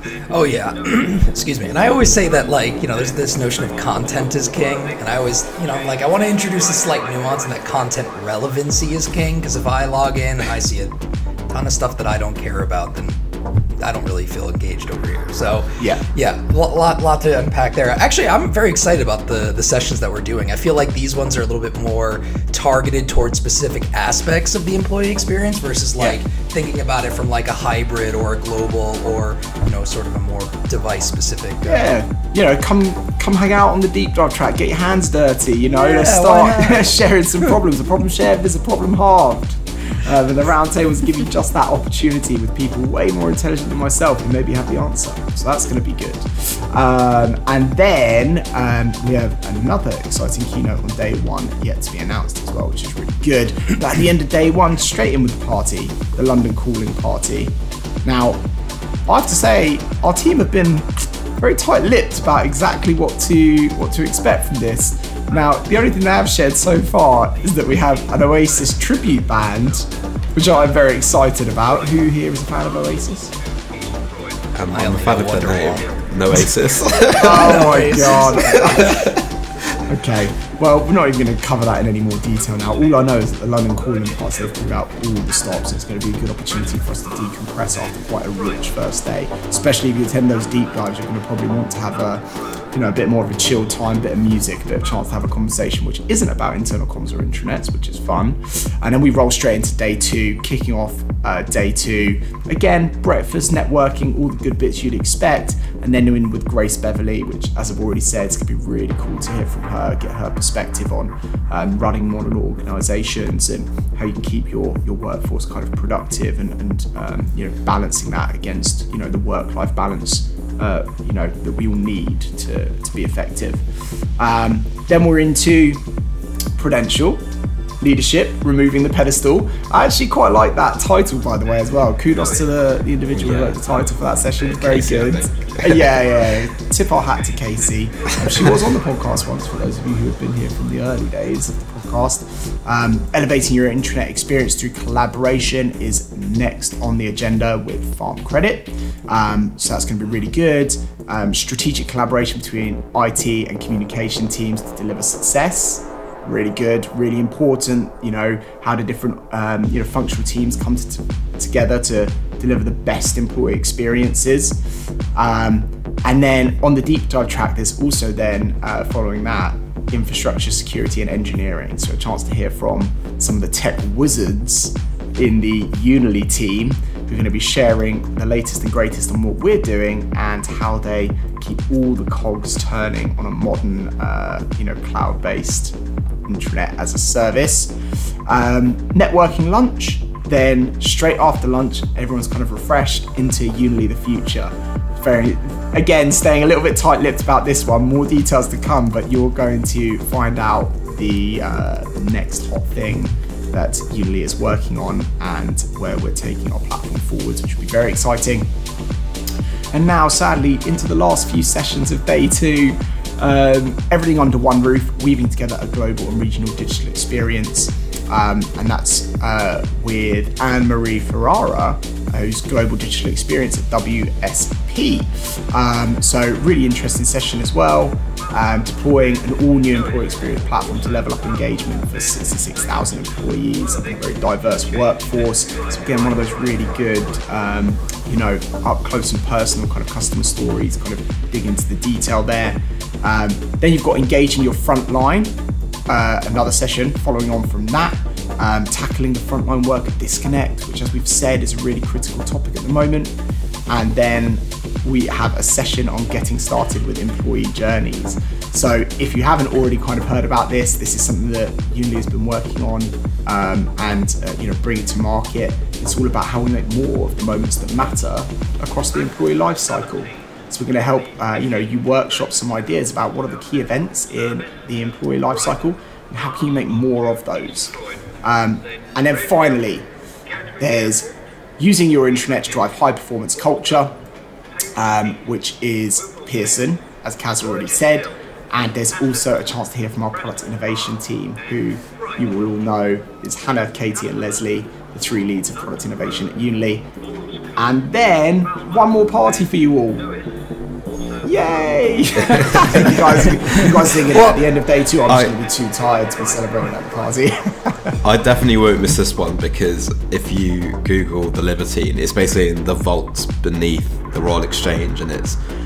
Oh yeah, excuse me. And I always say that like you know, there's this notion of content is king, and I always you know like I want to introduce a slight nuance in that content relevancy is king because if I log in and I see a ton of stuff that I don't care about, then I don't really feel engaged over here. So yeah, yeah, lot, lot, lot to unpack there. Actually, I'm very excited about the the sessions that we're doing. I feel like these ones are a little bit more targeted towards specific aspects of the employee experience versus like yeah. thinking about it from like a hybrid or a global or you know sort of a more device specific. Uh, yeah, you know, come come hang out on the deep dive track, get your hands dirty. You know, yeah, let's start sharing some problems. A problem shared is a problem halved. Uh, but the roundtables give you just that opportunity with people way more intelligent than myself who maybe have the answer. So that's going to be good. Um, and then um, we have another exciting keynote on day one yet to be announced as well, which is really good. But at the end of day one, straight in with the party, the London Calling Party. Now, I have to say, our team have been very tight-lipped about exactly what to what to expect from this. Now, the only thing they have shared so far is that we have an Oasis tribute band, which I'm very excited about. Who here is a fan of Oasis? Um, I'm a fan of the name, Oasis. oh my god. okay, well, we're not even going to cover that in any more detail now. All I know is that the London Calling parts, they've pulled out all the stops. It's going to be a good opportunity for us to decompress after quite a rich first day. Especially if you attend those deep dives, you're going to probably want to have a you know, a bit more of a chill time, a bit of music, a bit of chance to have a conversation, which isn't about internal comms or intranets, which is fun. And then we roll straight into day two, kicking off uh, day two. Again, breakfast, networking, all the good bits you'd expect. And then in with Grace Beverley, which, as I've already said, it's going to be really cool to hear from her, get her perspective on um, running modern organizations and how you keep your, your workforce kind of productive and, and um, you know, balancing that against, you know, the work-life balance uh, you know that we all need to, to be effective. Um, then we're into prudential leadership, removing the pedestal. I actually quite like that title, by the way, as well. Kudos to the, the individual yeah. who wrote the title for that session. Very Casey, good. yeah, yeah. Tip our hat to Casey. Um, she was on the podcast once, for those of you who have been here from the early days of the podcast. Um, elevating your intranet experience through collaboration is next on the agenda with Farm Credit. Um, so that's going to be really good. Um, strategic collaboration between IT and communication teams to deliver success really good, really important. You know, how do different um, you know functional teams come to, together to deliver the best employee experiences. Um, and then on the deep dive track, there's also then uh, following that infrastructure, security, and engineering. So a chance to hear from some of the tech wizards in the Unily team who are going to be sharing the latest and greatest on what we're doing and how they keep all the cogs turning on a modern, uh, you know, cloud-based intranet as a service. Um, networking lunch. Then straight after lunch, everyone's kind of refreshed into Unily the future. Very, again, staying a little bit tight-lipped about this one. More details to come, but you're going to find out the, uh, the next hot thing that Unily is working on and where we're taking our platform forwards, which will be very exciting. And now, sadly, into the last few sessions of day two, um, everything under one roof, weaving together a global and regional digital experience. Um, and that's uh, with Anne Marie Ferrara, who's Global Digital Experience at WSP. Um, so, really interesting session as well. Um, deploying an all new employee experience platform to level up engagement for 66,000 employees, a very diverse workforce. So, again, one of those really good, um, you know, up close and personal kind of customer stories, kind of dig into the detail there. Um, then you've got engaging your front line, uh, another session following on from that. Um, tackling the frontline worker disconnect, which, as we've said, is a really critical topic at the moment. And then we have a session on getting started with employee journeys. So, if you haven't already kind of heard about this, this is something that Unily has been working on um, and uh, you know bring it to market. It's all about how we make more of the moments that matter across the employee lifecycle. So we're going to help uh, you know you workshop some ideas about what are the key events in the employee lifecycle and how can you make more of those. Um, and then finally, there's using your intranet to drive high performance culture, um, which is Pearson, as Kaz already said. And there's also a chance to hear from our product innovation team, who you will all know is Hannah, Katie, and Leslie, the three leads of product innovation at Unily. And then one more party for you all. Yay! you guys, you guys well, at the end of day two. I'm just going to be too tired to be celebrating at the party. I definitely won't miss this one because if you Google the Libertine, it's basically in the vaults beneath the Royal Exchange, and it's